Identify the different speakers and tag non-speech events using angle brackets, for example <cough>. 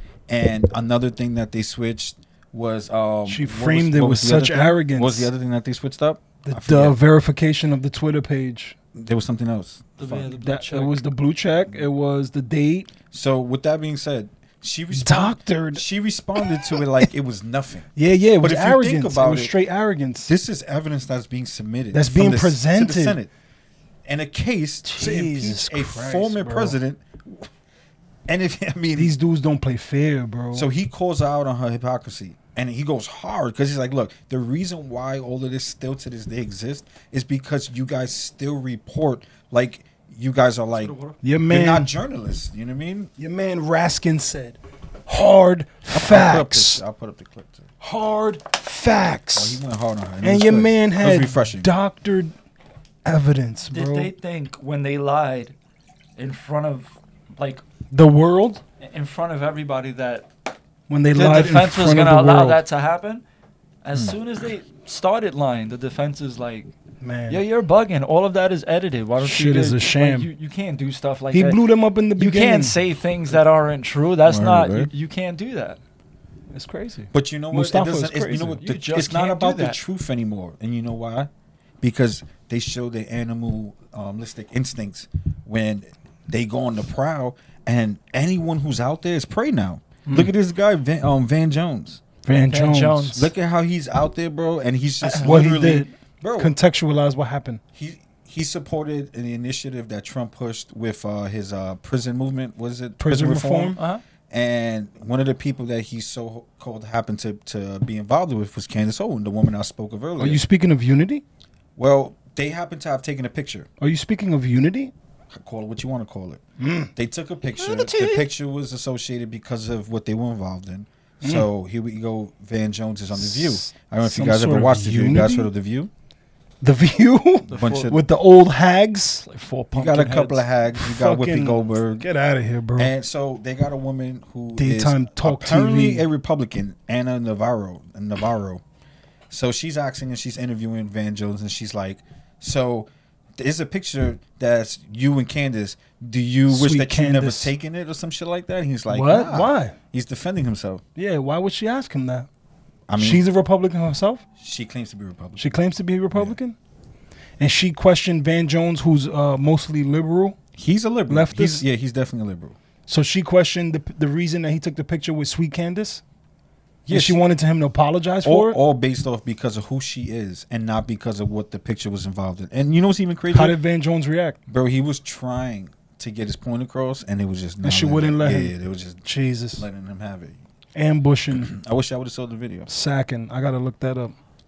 Speaker 1: And another thing that they switched was um
Speaker 2: She
Speaker 1: what
Speaker 2: framed it with such
Speaker 1: thing?
Speaker 2: arrogance.
Speaker 1: What was the other thing that they switched up?
Speaker 2: the, the verification of the Twitter page.
Speaker 1: there was something else.
Speaker 3: The,
Speaker 1: Fuck.
Speaker 3: the
Speaker 2: That
Speaker 3: check.
Speaker 2: it was the blue check. It was the date.
Speaker 1: So with that being said, she responded.
Speaker 2: Doctored.
Speaker 1: She responded to it like it was nothing. <laughs>
Speaker 2: Yeah, yeah. It
Speaker 1: But
Speaker 2: was
Speaker 1: if you think about
Speaker 2: it was
Speaker 1: it,
Speaker 2: straight arrogance.
Speaker 1: This is evidence that's being submitted.
Speaker 2: That's being
Speaker 1: the s- to
Speaker 2: presented.
Speaker 1: the Senate. And a case
Speaker 2: Jesus
Speaker 1: to impeach a former
Speaker 2: bro.
Speaker 1: president. And if <laughs> I mean
Speaker 2: These dudes don't play fair, bro.
Speaker 1: so he calls out on her hypocrisy. and he goes hard because he's like, look, the reason why all of this still to this day exists is because you guys still report like you guys are like
Speaker 2: Your
Speaker 1: you're
Speaker 2: man,
Speaker 1: not journalists. You know what I mean?
Speaker 2: your man Raskin said, hard
Speaker 1: I'll put up
Speaker 2: facts,
Speaker 1: the, I'll put up the clip too.
Speaker 2: hard
Speaker 1: Oh,
Speaker 2: facts,
Speaker 1: he went hard on her, it
Speaker 2: and your
Speaker 1: good.
Speaker 2: man
Speaker 1: It
Speaker 2: had doctored evidence,
Speaker 3: Did
Speaker 2: bro.
Speaker 3: they think when they lied in front of, like,
Speaker 2: the world
Speaker 3: in front of everybody that
Speaker 2: when they
Speaker 3: the
Speaker 2: lied in
Speaker 3: defense
Speaker 2: front
Speaker 3: was going to allow
Speaker 2: world.
Speaker 3: that to happen? As
Speaker 1: Hmm.
Speaker 3: soon as they started lying, the defense is like,
Speaker 2: Man,
Speaker 3: "Yeah, you're bugging. All of that is edited. Why don't
Speaker 2: Shit
Speaker 3: you?"
Speaker 2: is a sham.
Speaker 3: Like, you, you can't do stuff like
Speaker 2: he
Speaker 3: that.
Speaker 2: blew them up in the beginning.
Speaker 3: you can't say things that aren't true. That's
Speaker 1: Word,
Speaker 3: not. You, you can't do that.
Speaker 2: It's crazy.
Speaker 1: But you know what?
Speaker 2: Mustafa
Speaker 1: it
Speaker 2: is
Speaker 1: doesn't, it's, you know what? The-
Speaker 3: just
Speaker 1: it's not about the truth anymore, and you know why? Because they show their animalistic instincts when they go on the prowl, and anyone who's out there is prey now.
Speaker 3: Hmm.
Speaker 1: Look at this guy, Van, um, Van Jones.
Speaker 2: Van,
Speaker 3: Van
Speaker 2: Jones.
Speaker 3: Jones.
Speaker 1: Look at how he's out there, bro, and he's just
Speaker 2: What he did.
Speaker 1: bro.
Speaker 2: Contextualize what happened.
Speaker 1: he he supported an initiative that Trump pushed with uh, his uh, prison movement. Was it
Speaker 2: Prison reform?
Speaker 3: Uh huh.
Speaker 1: And one of the people that he so called happened to, to be involved with was Candace Owen, the woman I spoke of earlier.
Speaker 2: Are you speaking of unity?
Speaker 1: well, they happened to have taken a picture.
Speaker 2: Are you speaking of unity?
Speaker 1: Call it what you want to call it.
Speaker 2: Mm.
Speaker 1: They took a picture. The picture was associated because of what they were involved in.
Speaker 2: Mm.
Speaker 1: So here we go. Van Jones is on the View. I don't know if you guys ever watched the View. You guys heard of the View?
Speaker 2: The View <laughs>
Speaker 1: Bunch of,
Speaker 2: with the old hags.
Speaker 3: Like four
Speaker 1: you got a couple of hags. You got Whoopi
Speaker 2: Fucking-
Speaker 1: Goldberg.
Speaker 2: Get out of here, bro.
Speaker 1: And so they got a woman who
Speaker 2: Daytime
Speaker 1: is
Speaker 2: talk
Speaker 1: apparently
Speaker 2: TV.
Speaker 1: a Republican, Ana Navarro. Navarro. So she's asking and she's interviewing Van Jones, and she's like, "So there's a picture that's you and Candace. Do you wish
Speaker 2: Sweet
Speaker 1: that you never taken it or some shit like that?" And he's like,
Speaker 2: what?
Speaker 1: "Nah."
Speaker 2: Why?
Speaker 1: He's defending himself.
Speaker 2: Yeah, why would she ask him that?
Speaker 1: I mean,
Speaker 2: She's a Republican herself.
Speaker 1: she claims to be Republican.
Speaker 2: She claims to be a Republican, and she questioned Van Jones, who's uh, mostly liberal.
Speaker 1: he's a liberal.
Speaker 2: Leftist?
Speaker 1: He's, yeah, he's definitely a liberal.
Speaker 2: So she questioned the the reason that he took the picture with Sweet Candace. Yeah,
Speaker 1: Yes.
Speaker 2: she wanted to him to apologize
Speaker 1: All,
Speaker 2: for it.
Speaker 1: all based off because of who she is and not because of what the picture was involved in. And you know what's even crazy?
Speaker 2: How did Van Jones react?
Speaker 1: Bro, he was trying to get his point across, and it was just. not
Speaker 2: she wouldn't
Speaker 1: it-
Speaker 2: let him.
Speaker 1: Yeah, they was just
Speaker 2: Jesus,
Speaker 1: letting him have it.
Speaker 2: ambushing, <clears throat>
Speaker 1: I wish I would have saw the video.
Speaker 2: sacking. I gotta look that up.